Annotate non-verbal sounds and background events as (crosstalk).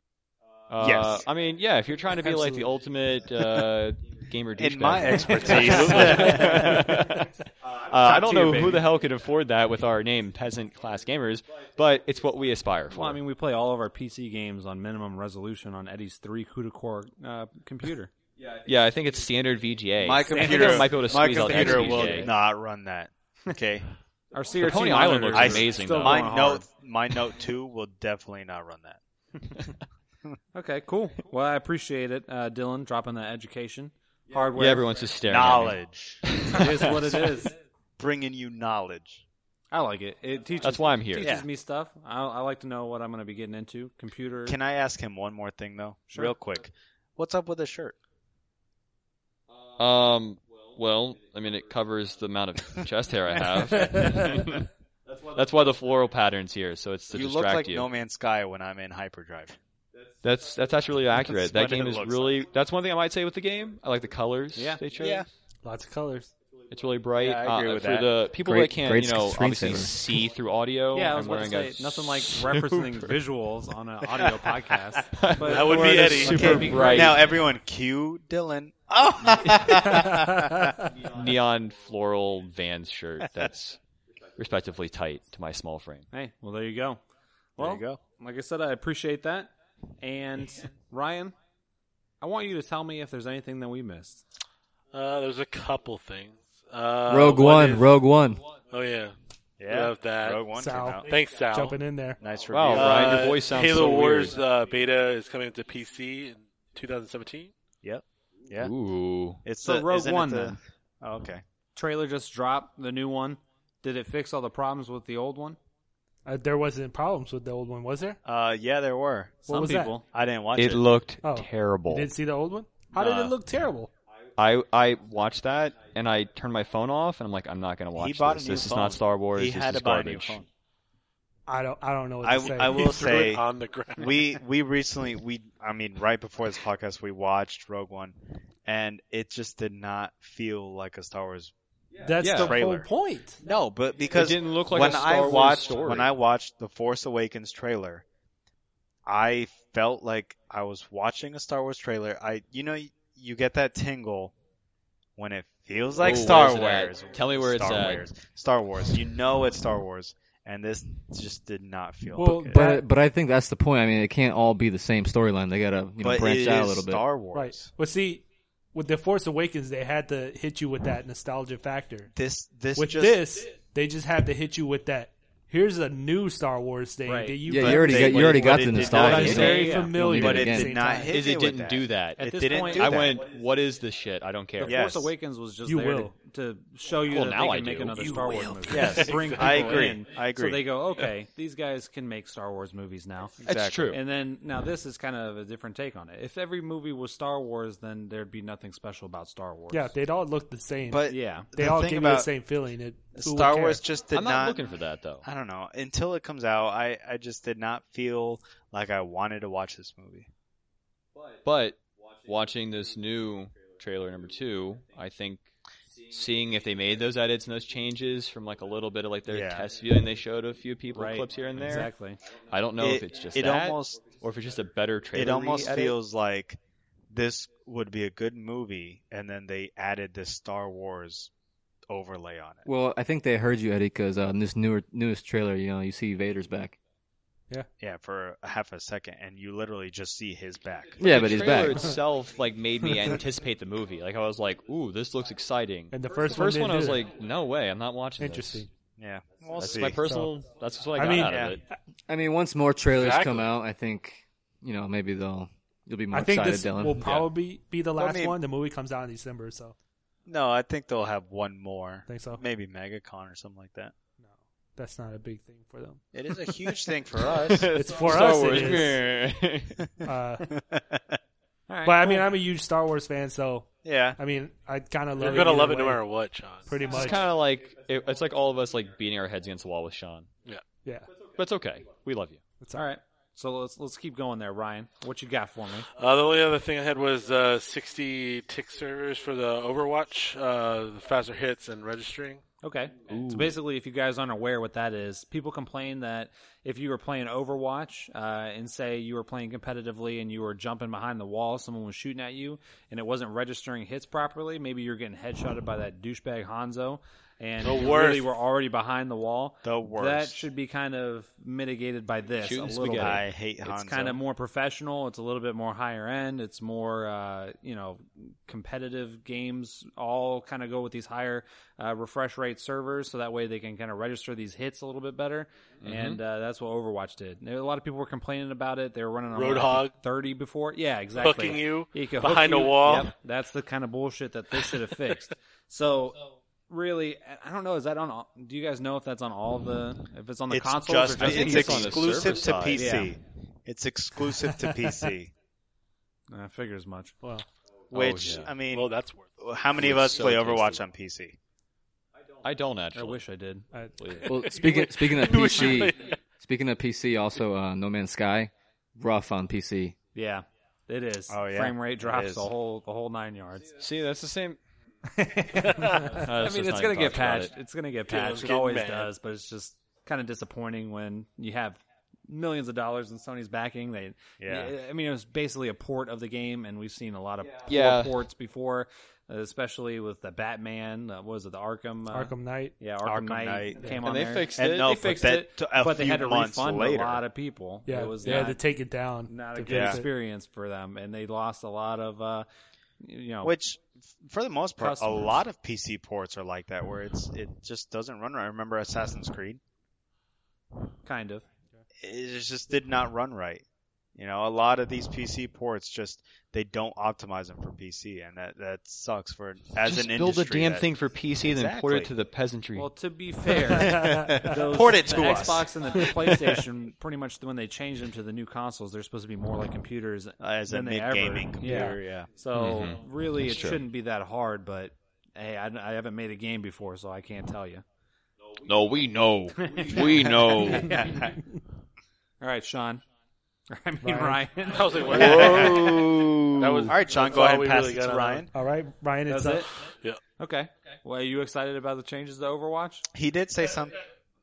Uh, Yes. I mean, yeah, if you're trying to be like the ultimate (laughs) uh, gamer douchebag. In my Uh, (laughs) (laughs) expertise, I don't tier, know baby. who the hell could afford that with our name, Peasant Class Gamers, but it's what we aspire for. Well, I mean, we play all of our PC games on minimum resolution on Eddie's three CUDA core uh, computer. yeah, I think it's standard VGA. my I think computer I might be able to my squeeze out computer XVGA. will not run that. (laughs) Okay, Our CRT Pony Island monitors looks are amazing, still though. going my hard. note my note two will definitely not run that. Okay, cool. Well, I appreciate it, uh, Dylan, dropping that education. Hardware Yeah, everyone's just staring. (laughs) At me. Knowledge, It (laughs) is what it is. bringing you knowledge. I like it. It teaches, That's why I'm here. teaches me stuff. I, I like to know what I'm going to be getting into. Computer. Can I ask him one more thing though, Sure. real quick? What's up with his shirt? Um, well, I mean, it covers the amount of chest hair I (laughs) have. (laughs) That's why the floral pattern's here, so it's to you look distract like you. No Man's Sky when I'm in hyperdrive. That's that's actually accurate. That's that what game it is looks really. That's one thing I might say with the game. I like the colors. Yeah. they chose. Yeah. Lots of colors. It's really bright. Yeah, I agree uh, with for that. the people Great- that can't, great you know, screensaver. obviously see through audio. yeah, I was I'm going wearing to say a nothing like super- referencing visuals on an audio podcast. But That would be Eddie. super Okay, bright Now everyone, cue Dylan. neon floral Vans shirt (laughs) that's respectively tight to my small frame. Hey, well, there you go. Well, (laughs) you go. like I said, I appreciate that. And Ryan, I want you to tell me if there's anything that we missed. Uh, there's a couple things. Uh, Rogue what One, is- Rogue One. Oh yeah, Yeah, Love that. Rogue One Sal. came out. thanks, Sal. Jumping in there. Nice review. Wow, Ryan, Uh, your voice sounds Halo so Wars weird. Uh, beta is coming to PC in 2017. Yep. Yeah. Ooh, It's So the Rogue isn't it One, the- then. Oh, okay. Trailer just dropped, the new one. Did it fix all the problems with the old one? Uh, there wasn't problems with the old one, was there? Uh, yeah, there were. What Some was that? people. I didn't watch it it. looked Oh. You terrible. didn't see the old one? How did Nah. it look terrible? I I watched that and I turned my phone off and I'm like, I'm not gonna watch he bought this. a new This is phone. not Star Wars. He this had is to buy garbage. a (laughs) new phone. I don't. I don't know what I to w- say. I He will threw it say on the ground. we we recently we I mean right before this podcast we watched Rogue One, and it just did not feel like a Star Wars. That's Yeah. the Trailer. whole point. No, but because it didn't look like when a Star I Wars watched story. when I watched the Force Awakens trailer, I felt like I was watching a Star Wars trailer. I you know you, you get that tingle when it feels like Whoa, Star where's Oh, it at? Wars. Tell me where Star it's at. Wars. Star Wars. You know it's Star Wars, and this just did not feel. Well, good. that- But but I think that's the point. I mean, it can't all be the same storyline. They gotta you know but branch it out a is little bit. Star Wars. Right. Well, see, with the Force Awakens, they had to hit you with that nostalgia factor. This this with just this, they just have to hit you with that. Here's a new Star Wars thing Right. that you yeah, can- you already they- got you already but got it the did not nostalgia. It's You say- don't- very Yeah. familiar, But at it the did same not time. hit- is me it with didn't that. do that. At It this didn't point, do I that. went, what is this shit? I don't care. The Yeah. Yes. Force Awakens was just You there will. To, to show you Well, that now they I can make do. another You Star Wars movie. (laughs) Yes. Bring I people agree. in. I agree. So they go, okay, these guys can make Star Wars movies now. That's true. And then now this is kind of a different take on it. If every movie was Star Wars, then there'd be nothing special about Star Wars. Yeah, they'd all look the same. But yeah. they the all thing give you about the same feeling. It, who would Star care? Wars just did I'm not, looking for that though. I don't know. Until it comes out, I I just did not feel like I wanted to watch this movie. But watching this new trailer number two, I think seeing if they made those edits and those changes from like a little bit of like their Yeah. test viewing they showed a few people Right. clips here and there. Exactly. I don't know It- if it's just it that almost- or if it's just a better trailer. It almost re-edit. feels like this would be a good movie, and then they added this Star Wars overlay on it. Well, I think they heard you, Eddie, because uh, in this newer newest trailer, you know, you see Vader's back. Yeah, for a half a second, and you literally just see his back. Yeah, the but he's trailer back. itself like made me anticipate the movie. Like I was like, "Ooh, this looks exciting." And the The first, first one, one, I didn't was do that. like, "No way, I'm not watching." this." interesting. Yeah, we'll That's see. my personal. that's just what I I got mean, out yeah. of it. I mean, once more trailers Exactly. come out, I think you know maybe they'll you'll be more I think excited, this Dylan. will probably be the Well, I last mean- one. The movie comes out in December, so no, I think they'll have one more. Think so? Maybe MegaCon or something like that. that's not a big thing for them. It is a huge thing for (laughs) us. It's for Star us. Wars. It is. (laughs) Uh, All right, but I cool. mean, I'm a huge Star Wars fan, so yeah. I mean, I kind of You're love. it gonna either love it no way, matter what, Sean. Pretty It's much. kind of like it, it's like all of us like beating our heads against the wall with Sean. Yeah, But it's okay. We love you. It's all right. So let's let's keep going there, Ryan. What you got for me? Uh, the only other thing I had was uh, 60 tick servers for the Overwatch, uh, the faster hits and registering. Okay. So basically, if you guys aren't aware what that is, people complain that if you were playing Overwatch uh, and say you were playing competitively and you were jumping behind the wall, someone was shooting at you, and it wasn't registering hits properly, maybe you're getting headshotted by that douchebag Hanzo, and The you worst. really were already behind the wall. The worst. That should be kind of mitigated by this Shooting a little spaghetti. bit I hate Hanzo. it's kind of more professional. It's a little bit more higher end. It's more, uh, you know, competitive games all kind of go with these higher uh, refresh rate servers, so that way they can kind of register these hits a little bit better. And uh, that's what Overwatch did. There- A lot of people were complaining about it. They were running on like, Roadhog. thirty before. Yeah, exactly. Hooking you He could behind hook a you. wall. Yep, that's the kind of bullshit that they should have fixed. so. Really, I- I don't know. Is that on? all Do you guys know if that's on all the? If it's on the it's consoles just or just think it's it's on the exclusive to server side. PC. It's exclusive to PC. I figure as much. Well, Oh, Which Oh, yeah. I mean, Well, that's worth. how many of it's us so play tasty. Overwatch on PC? I don't I actually. wish I did. I, Well, speaking (laughs) speaking of wish you PC, played- speaking of PC, also uh, No Man's Sky, rough on PC. Yeah, it is. Oh, yeah. frame rate drops is. the whole the whole nine yards. See, that's (laughs) the same. I just mean, it's not gonna even get talk about patched. It's gonna get People patched. It get always mad. does, but it's just kind of disappointing when you have millions of dollars in Sony's backing. They, Yeah. I mean, it was basically a port of the game, and we've seen a lot of poor Yeah. ports before, uh, especially with the Batman. Uh, what was it the Arkham? Uh, Arkham Knight. Yeah, Arkham, Arkham Knight, Knight. came And on they there. fixed And it. no, they but fixed that it, t- a but they few had to months refund later. a lot of people. Yeah, it was they had not- to take it down. not a to good fix it. experience for them, and they lost a lot of, uh, you know, Which, f- for the most part, a Oh. Customers. lot of PC ports are like that, where it's it just doesn't run right. I remember Assassin's Creed; kind of. it just did not run right. You know, a lot of these PC ports just they don't optimize them for PC, and that that sucks for as Just an build a industry. damn that- thing for PC, then port it Exactly. to the peasantry. Well, to be (laughs) fair, those, Port it the to us. Xbox and the PlayStation, pretty much when they changed them to the new consoles, they're supposed to be more like computers as a than they mid ever. gaming Yeah. computer. Yeah. So Mm-hmm. really, That's it true. shouldn't be that hard. But hey, I, I haven't made a game before, so I can't tell you. no, we know. (laughs) we know. (laughs) (laughs) All right, Sean. (laughs) I mean, Ryan. Ryan. (laughs) I was like, what? Whoa! That was- all right, John. that's Go all ahead we and pass really it got to on Ryan. (laughs) All right, Ryan, it's That's up. it. (laughs) Yeah. Okay. Well, are you excited about the changes to Overwatch? He did say something.